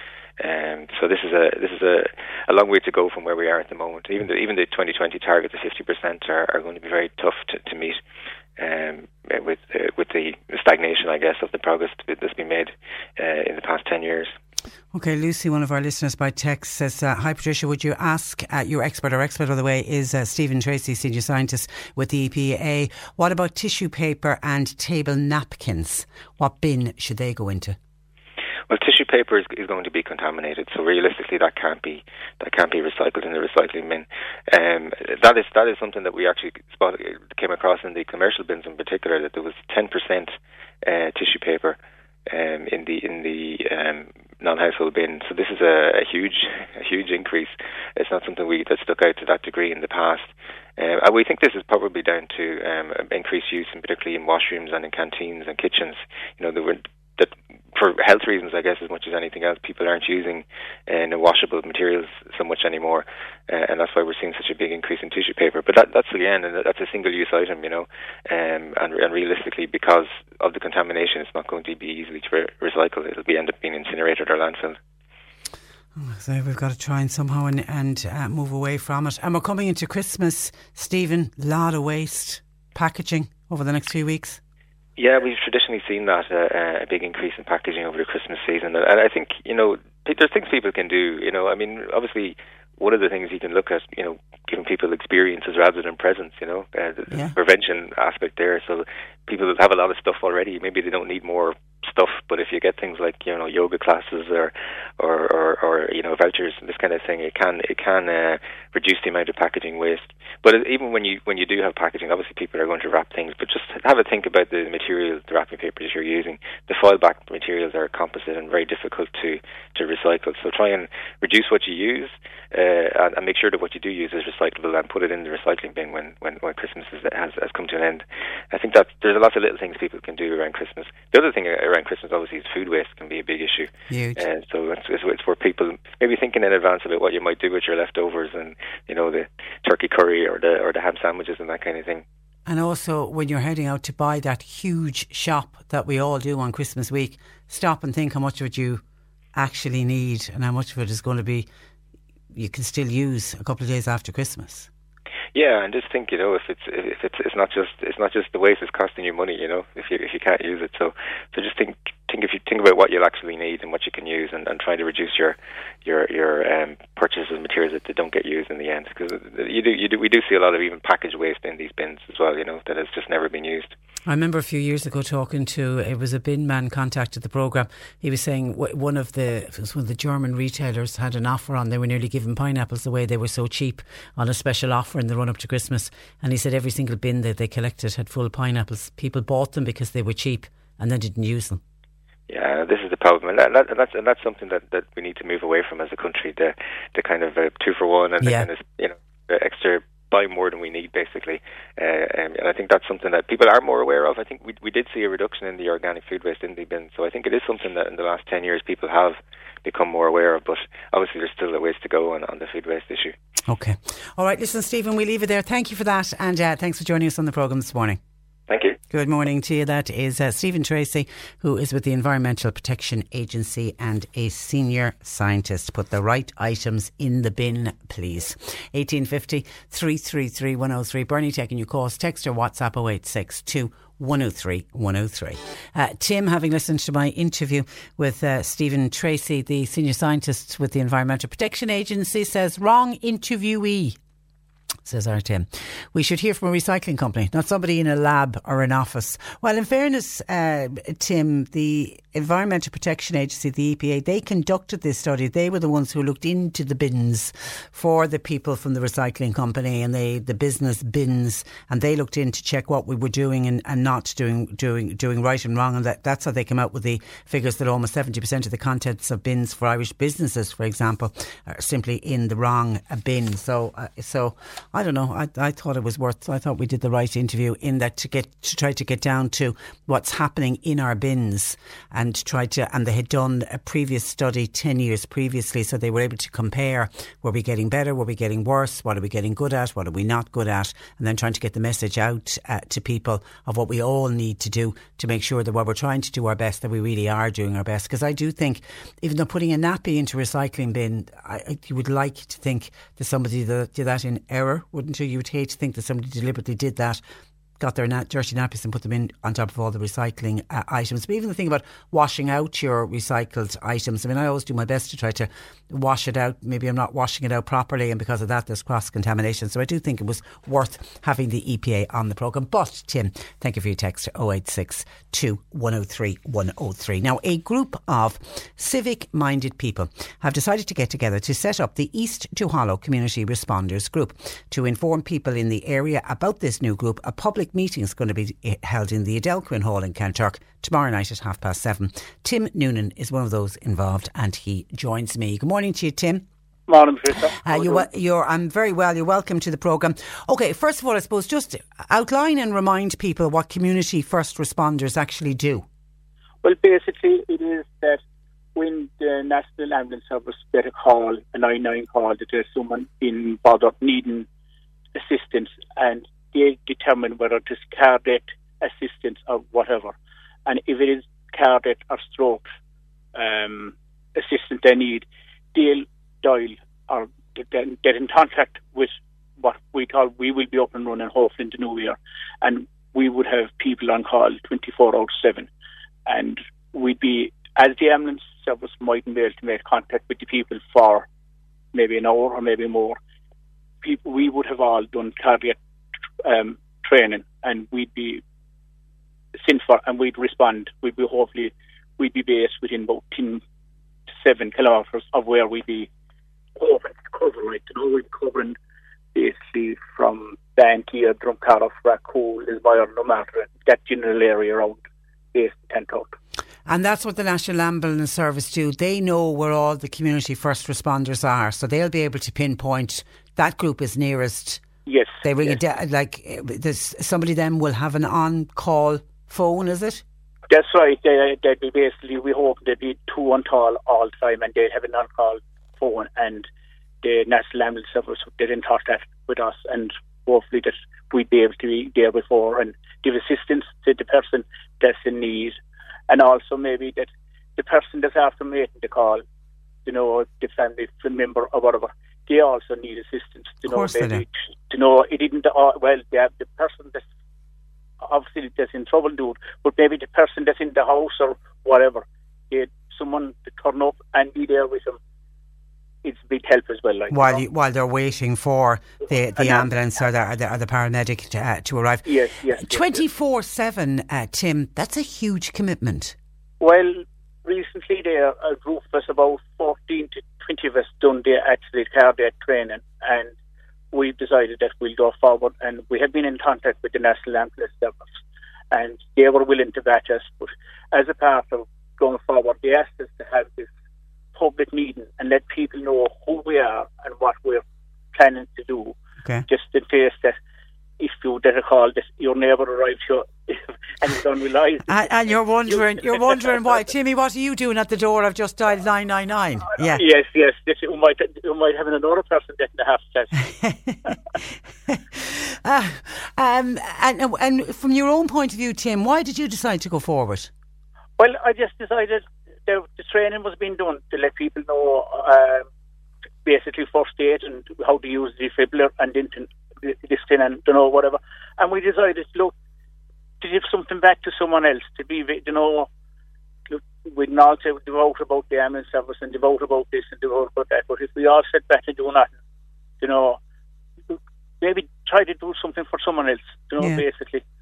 Um, so this is a this is a, a long way to go from where we are at the moment. Even the even the 2020 targets of 50% are, are going to be very tough to, to meet um, with uh, with the stagnation, I guess, of the progress that's been made uh, in the past 10 years. Okay, Lucy, one of our listeners by text says, uh, Hi Patricia, would you ask uh, your expert, our expert, by the way, is uh, Stephen Treacy, senior scientist with the EPA. What about tissue paper and table napkins? What bin should they go into? Well, tissue paper is, is going to be contaminated, so realistically, that can't be that can't be recycled in the recycling bin. Um, that is that is something that we actually spotted, came across in the commercial bins in particular. That there was ten percent uh, tissue paper um, in the in the um, non-household bin. So this is a, a huge a huge increase. It's not something we that stuck out to that degree in the past. Uh, we think this is probably down to um, increased use, and particularly in washrooms and in canteens and kitchens. You know, there were that for health reasons, I guess, as much as anything else, people aren't using uh, washable materials so much anymore, uh, and that's why we're seeing such a big increase in tissue paper. But that, that's again, and that's a single-use item, you know, um, and, and realistically, because of the contamination, it's not going to be easily re- recycle. It'll be end up being incinerated or landfilled. So we've got to try and somehow and, and uh, move away from it. And we're coming into Christmas, Stephen. Lot of waste packaging over the next few weeks. Yeah, we've traditionally seen that uh, a big increase in packaging over the Christmas season, and I think you know there's things people can do. You know, I mean, obviously one of the things you can look at, you know, giving people experiences rather than presents, you know, uh, the Yeah. prevention aspect there. So people have a lot of stuff already. Maybe they don't need more stuff, but if you get things like you know yoga classes or or or, or you know vouchers and this kind of thing, it can it can uh, reduce the amount of packaging waste. But even when you when you do have packaging, obviously people are going to wrap things, but just have a think about the material, the wrapping paper that you're using. The foil back materials are composite and very difficult to to recycle. So try and reduce what you use uh, and, and make sure that what you do use is recyclable and put it in the recycling bin when when, when Christmas is, has has come to an end. I think that there's a lot of little things people can do around Christmas. The other thing around Christmas, obviously, is food waste can be a big issue. Huge. Uh, so it's, it's, it's for people maybe thinking in advance about what you might do with your leftovers and you know the turkey curry or the or the ham sandwiches and that kind of thing. And also, when you're heading out to buy that huge shop that we all do on Christmas week, stop and think how much of it you actually need and how much of it is going to be you can still use a couple of days after Christmas. Yeah, and just think, you know, if it's if it's it's not just it's not just the waste it's costing you money, you know, if you if you can't use it. So so just think think if you think about what you'll actually need and what you can use, and, and trying to reduce your your your um, purchases of materials that they don't get used in the end, because you do you do we do see a lot of even package waste in these bins as well, you know, that has just never been used. I remember a few years ago talking to it was a bin man contacted the program. He was saying one of the one of the German retailers had an offer on. They were nearly giving pineapples away. They were so cheap on a special offer in the run up to Christmas. And he said every single bin that they collected had full pineapples. People bought them because they were cheap and then didn't use them. Yeah, this is the problem, and, that, and that's and that's something that, that we need to move away from as a country. The the kind of uh, two for one and Yeah. the kind of you know the extra buy more than we need, basically. Uh, um, and I think that's something that people are more aware of. I think we we did see a reduction in the organic food waste in the bin, so I think it is something that in the last ten years people have become more aware of. But obviously, there's still a ways to go on, on the food waste issue. Okay. All right, listen, Stephen, we leave it there. Thank you for that. And uh, thanks for joining us on the programme this morning. Thank you. Good morning to you. That is uh, Stephen Treacy, who is with the Environmental Protection Agency and a senior scientist. Put the right items in the bin, please. 1850 333 103. Bernie taking your calls. Text or WhatsApp 0862 103 103. Uh, Tim, having listened to my interview with uh, Stephen Treacy, the senior scientist with the Environmental Protection Agency, says wrong interviewee says our Tim. We should hear from a recycling company, not somebody in a lab or an office. Well, in fairness, uh, Tim, the Environmental Protection Agency, the EPA, they conducted this study. They were the ones who looked into the bins for the people from the recycling company and they, the business bins, and they looked in to check what we were doing and, and not doing, doing, doing right and wrong. And that, that's how they came out with the figures that almost 70% of the contents of bins for Irish businesses, for example, are simply in the wrong bin. So, uh, so I don't know. I, I thought it was worth. I thought we did the right interview in that to get to try to get down to what's happening in our bins and try to. And they had done a previous study ten years previously, so they were able to compare: were we getting better? Were we getting worse? What are we getting good at? What are we not good at? And then trying to get the message out uh, to people of what we all need to do to make sure that while we're trying to do our best, that we really are doing our best. Because I do think, even though putting a nappy into a recycling bin, I, you would like to think that somebody that did that in error, wouldn't you? You would hate to think that somebody deliberately did that. Got their dirty nappies and put them in on top of all the recycling uh, items. But even the thing about washing out your recycled items, I mean, I always do my best to try to wash it out. Maybe I'm not washing it out properly, and because of that, there's cross contamination. So I do think it was worth having the EPA on the programme. But, Tim, thank you for your text 086 103 103. Now, a group of civic minded people have decided to get together to set up the East to Community Responders Group. To inform people in the area about this new group, a public meeting is going to be eh, held in the Edel Quinn Hall in Kanturk tomorrow night at half past seven. Tim Noonan is one of those involved and he joins me. Good morning to you, Tim. Morning, Patricia. Uh, you, you're, I'm very well. You're welcome to the programme. Okay, first of all, I suppose just outline and remind people what community first responders actually do. Well, basically, it is that when the National Ambulance Service get a call, a 99 call, that there's someone in bother needing assistance, and they determine whether it is cardiac assistance or whatever. And if it is cardiac or stroke um, assistance they need, they'll dial or get, in contact with what we call we will be up and running hopefully in the new year, and we would have people on call twenty four out seven, and we'd be as the ambulance service mightn't be able to make contact with the people for maybe an hour or maybe more. People we would have all done cardiac um, training, and we'd be sent for, and we'd respond. We'd be hopefully we'd be based within about 10 to 7 kilometres of where we'd be to cover. Like you know, we'd be covering basically from Banteer, Drumcarroll, Rathcoole, Lismire, no matter that general area around based in Kanturk. And that's what the National Ambulance Service do. They know where all the community first responders are, so they'll be able to pinpoint that group is nearest. Yes. They ring yes. it down, like there's somebody then will have an on call phone, is it? That's right. They, they'd be basically, we hope they'd be two on call all the time and they'd have an on call phone and the National Ambulance Service didn't in that with us and hopefully that we'd be able to be there before and give assistance to the person that's in need and also maybe that the person that's after making the call, you know, the family member or whatever, they also need assistance. You Of course know, they maybe to know it didn't. Uh, well, the person that's obviously that's in trouble, dude, but maybe the person that's in the house or whatever, they, someone to turn up and be there with them. It's a big help as well. Like While you you, while they're waiting for the, the ambulance or the, or the, or the paramedic to, uh, to arrive. Yes, yes, yes. 24 7, uh, Tim, that's a huge commitment. Well, recently there a group of us, about 14 to 20 of us, done the actually cardiac training, and we've decided that we'll go forward. And we have been in contact with the National Ambulance Service, and they were willing to back us. But as a part of going forward, they asked us to have this public meeting and let people know who we are and what we're planning to do. Okay. Just in case that if you get a call that your neighbour arrives here and don't realise And, and you're wondering, you're wondering why, Timmy? What are you doing at the door? I've just dialed nine nine nine. Yeah. Yes, yes. This, you might you might have another person getting the half test. Uh, um, and and from your own point of view, Tim, why did you decide to go forward? well, I just decided the, the training was being done to let people know um, basically first aid and how to use the defibrillator and this thing and you know whatever. And we decided, look, to give something back to someone else to be, you know. look, We can all say devote about the ambulance service and devote about this and devote about that, but if we all sit back and do nothing, you know, maybe try to do something for someone else, you know, Yeah. basically.